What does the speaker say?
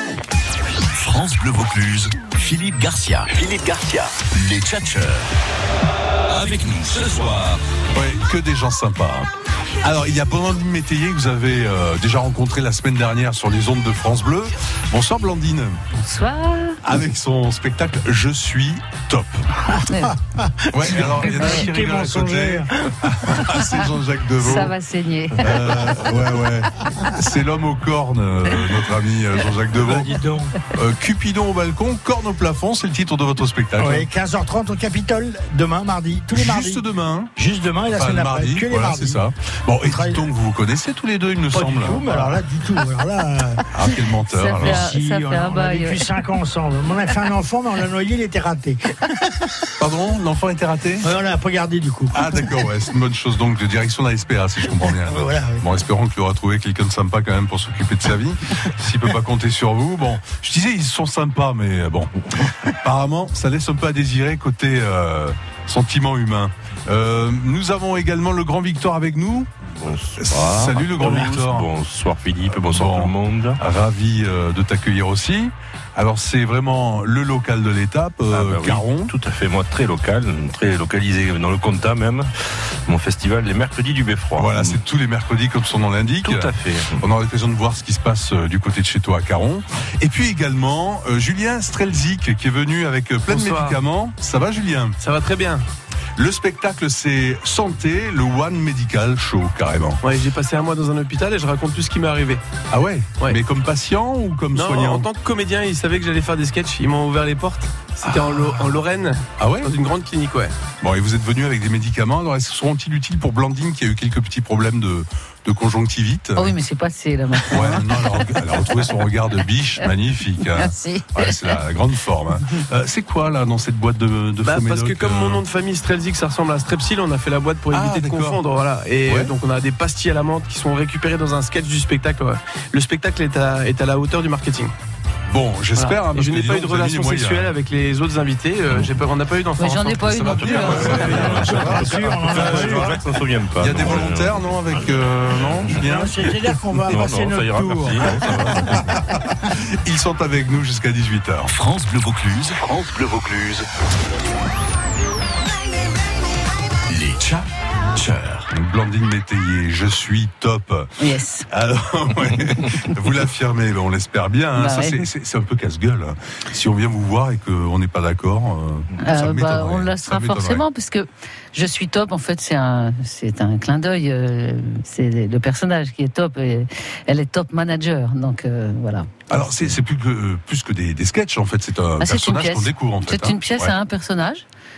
France Bleu Vaucluse. Philippe Garcia. Philippe Garcia. Les Tchatcheurs. Avec nous ce soir. Ouais, que des gens sympas. hein. Alors, il y a Blandine Métayer que vous avez euh, déjà rencontré la semaine dernière sur les ondes de France Bleu. Bonsoir Blandine. Bonsoir. Avec son spectacle Je suis top. Ouais, alors il y en a un qui rigole à côté. Ah, c'est Jean-Jacques Devaux. Ça va saigner. Euh, ouais, ouais. C'est l'homme aux cornes, euh, notre ami Bah, euh, Jean-Jacques Devaux. Euh, Cupidon au balcon, corne au plafond, c'est le titre de votre spectacle. Oui, 15h30 au Capitole, demain, mardi, tous les mardis. Juste demain. Juste demain et la Enfin, semaine le d'après, mardi, que les voilà, mardis. c'est ça. Bon, et Travaille- dites donc, vous vous connaissez tous les deux, il me Pas semble. du tout, mais alors là, du tout. Alors là, euh, Ah, quel menteur. Ça alors. fait un- ça fait on, un a- on a bail, vécu ouais. 5 ans ensemble. On a fait un enfant, mais on l'a noyé, il était raté. Pardon, l'enfant était raté Ouais, on l'a pas gardé du coup. Ah d'accord, ouais, c'est une bonne chose donc de direction de la SPA si je comprends bien. Voilà, oui. Bon, espérons qu'il aura trouvé quelqu'un de sympa quand même pour s'occuper de sa vie. S'il peut pas compter sur vous, bon, je disais ils sont sympas, mais euh, bon, apparemment ça laisse un peu à désirer côté euh, sentiment humain. Euh, nous avons également le grand Victor avec nous. Bonsoir. Salut, le grand Bonsoir. Victor. Bonsoir Philippe, bonsoir Bon. tout le monde. Ravi euh, de t'accueillir aussi. Alors c'est vraiment le local de l'étape, euh, Ah bah oui, Caron. tout à fait, moi très local, très localisé dans le Comtat même. Mon festival les mercredis du Beffroi. Voilà, c'est tous les mercredis comme son nom l'indique. tout à fait. On aura l'occasion de voir ce qui se passe euh, du côté de chez toi à Caron. Et puis également euh, Julien Strelzik qui est venu avec euh, plein de Bonsoir. médicaments. Ça va Julien Ça va très bien. Le spectacle c'est Santé, le One Medical Show carrément. Ouais, j'ai passé un mois dans un hôpital et je raconte tout ce qui m'est arrivé. Ah ouais, Ouais. Mais comme patient ou comme Non, soignant en tant que comédien, ils savaient que j'allais faire des sketchs. Ils m'ont ouvert les portes. C'était en, Lo- en Lorraine, Ah ouais dans une grande clinique, ouais. Bon et vous êtes venu avec des médicaments. Alors est-ce que seront-ils utiles pour Blandine qui a eu quelques petits problèmes de, de conjonctivite Ah oui, mais c'est passé là-bas. Ouais, non, elle, a, elle a retrouvé son regard de biche, magnifique. hein. Merci. Ouais, c'est la grande forme. hein. Euh, c'est quoi là dans cette boîte de, de Bah, faux parce que médoc, comme euh, mon nom de famille Strelzik, ça ressemble à Strepsil, on a fait la boîte pour Ah, éviter de d'accord. confondre. Voilà. Et euh, Ouais. donc on a des pastilles à la menthe qui sont récupérées dans un sketch du spectacle. ouais. Le spectacle est à, est à la hauteur du marketing. Bon, j'espère. Voilà. hein, Et parce je que n'ai dis pas eu donc, de vous avez mis relation les moyens. sexuelle avec les autres invités. euh, j'ai pas- on n'a pas eu d'enfants. Mais j'en ensemble, ai pas ça eu va non tout plus, bien. hein. Je te rassure, on en a pas eu, hein. Ah, Je ne souviens pas. Il y a des Non, volontaires, non, avec euh, non, Julien. Non, C'est-à-dire qu'on va Non, non, passer ça ira, notre tour. merci. Non, ça va. Ils sont avec nous jusqu'à 18 h France Bleu Vaucluse. France Bleu Vaucluse. Les Tchatcheurs. Blandine Métayer, je suis top. Yes. Alors, Ah, ouais, vous l'affirmez, ben, on l'espère bien. hein. Bah Ça, ouais. c'est- c'est c'est un peu casse-gueule. hein. Si on vient vous voir et qu'on n'est pas d'accord, euh, ça Euh, m'étonnerait. bah, on le Ça laissera m'étonnerait. forcément parce que je suis top. En fait, c'est un, c'est un clin d'œil. euh, c'est le personnage qui est top. Et elle est top manager. Donc euh, voilà. Alors, c'est c'est plus que, plus que des, des sketchs, en fait. C'est un Ah, c'est Euh, une personnage qu'on pièce. découvre, en fait. hein. C'est une pièce hein. à un personnage.